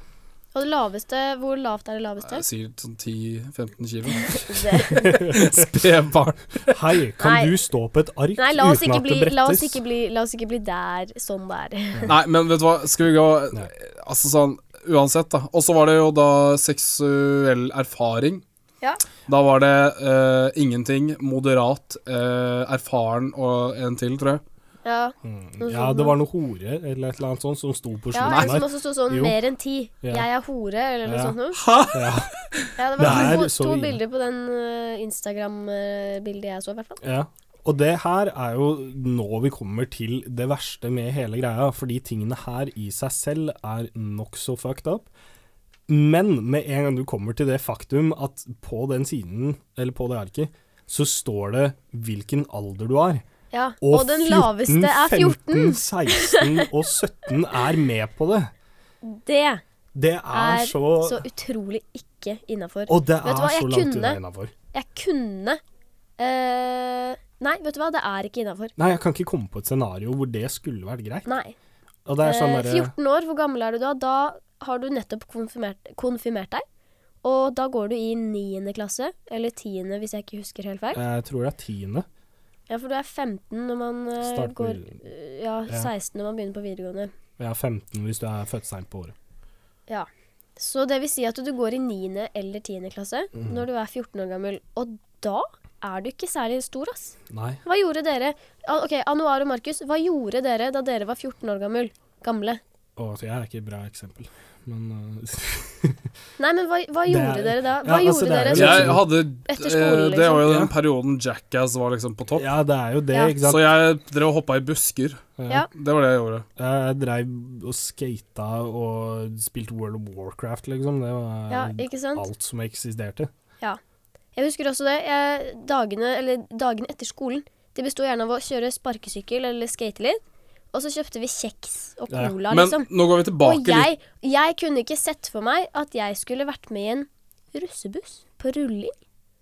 Og det laveste, hvor lavt er det Det laveste? er sikkert sånn 10-15 kilo. Det. Spedbarn. Hei, kan Nei. du stå på et ark Nei, la oss, uten ikke at bli, det brettes? la, oss ikke bli, la oss ikke bli der sånn der. Nei, men vet du hva, skal vi gå Nei. Altså sånn, uansett da Og så var det jo da seksuell erfaring Ja. Da var det eh, ingenting, moderat, eh, erfaren og en til, tror jeg Ja, sånn Mm, Ja, det var noen hore eller et eller annet sånt som sto på ja slutten en som der. også sto sånn Jo. mer enn ti. Ja. Jeg er hore, eller noe Ja. sånt noe. Hæ? Ja, det Det var er to, så to ille. bilder på den eh, Instagram-bildet jeg så, i hvert fall. Ja. Og det her er jo nå vi kommer til det verste med hele greia, fordi tingene her i seg selv er nokså fucked up. Men med en gang du kommer til det faktum at på den siden, eller på det arket, så står det hvilken alder du er. Ja, og, den laveste er 14. 15, 16 og 17 er med på det. Det Det er, er så, så, utrolig ikke innafor. Og det Vet er du hva, så jeg langt kunne- unna innafor. Jeg kunne eh, Nei, vet du hva, det er ikke innafor. Nei, jeg kan ikke komme på et scenario hvor det skulle vært greit. Nei. Og det er sånn Eh, derre 14 år, hvor gammel er du da? Da har du nettopp konfirmert, konfirmert deg. Og da går du i 9. klasse, eller 10. hvis jeg ikke husker helt feil. Jeg tror det er tiende. Ja, for du er 15 når man eh, Start på går videregående. eh, Ja, Ja. 16 når man begynner på videregående. Jeg er 15 hvis du er født seint på året. Ja. Så det vil si at du går i 9. eller 10. klasse Mhm. når du er 14 år gammel. Og da er du ikke særlig stor, ass. Nei. Hva gjorde dere Ah, Ok, Anuar og Markus, hva gjorde dere da dere var 14 år gammel? Gamle. Å, så jeg er ikke et bra eksempel, men eh, Nei, men hva, hva Det gjorde er- dere da? Ja, Hva altså, gjorde det er dere? jo- Jeg hadde Etter skolen, eh, Det var jo liksom. den perioden Jackass var liksom på eh, topp. Ja, det er jo det, Ja. ikke sant. Så jeg drev og hoppa i busker. Ja. Det var det jeg gjorde. Jeg dreiv og skata og spilte World of Warcraft, liksom. Det var Ja, ikke sant? alt som eksisterte. Jeg husker også det. Jeg, dagene, eller dagene etter skolen Det besto gjerne av å kjøre sparkesykkel eller skate litt. Og så kjøpte vi kjeks og Ja. cola, liksom. Men nå går vi Og tilbake litt. jeg, jeg kunne ikke sett for meg at jeg skulle vært med i en russebuss på rulling.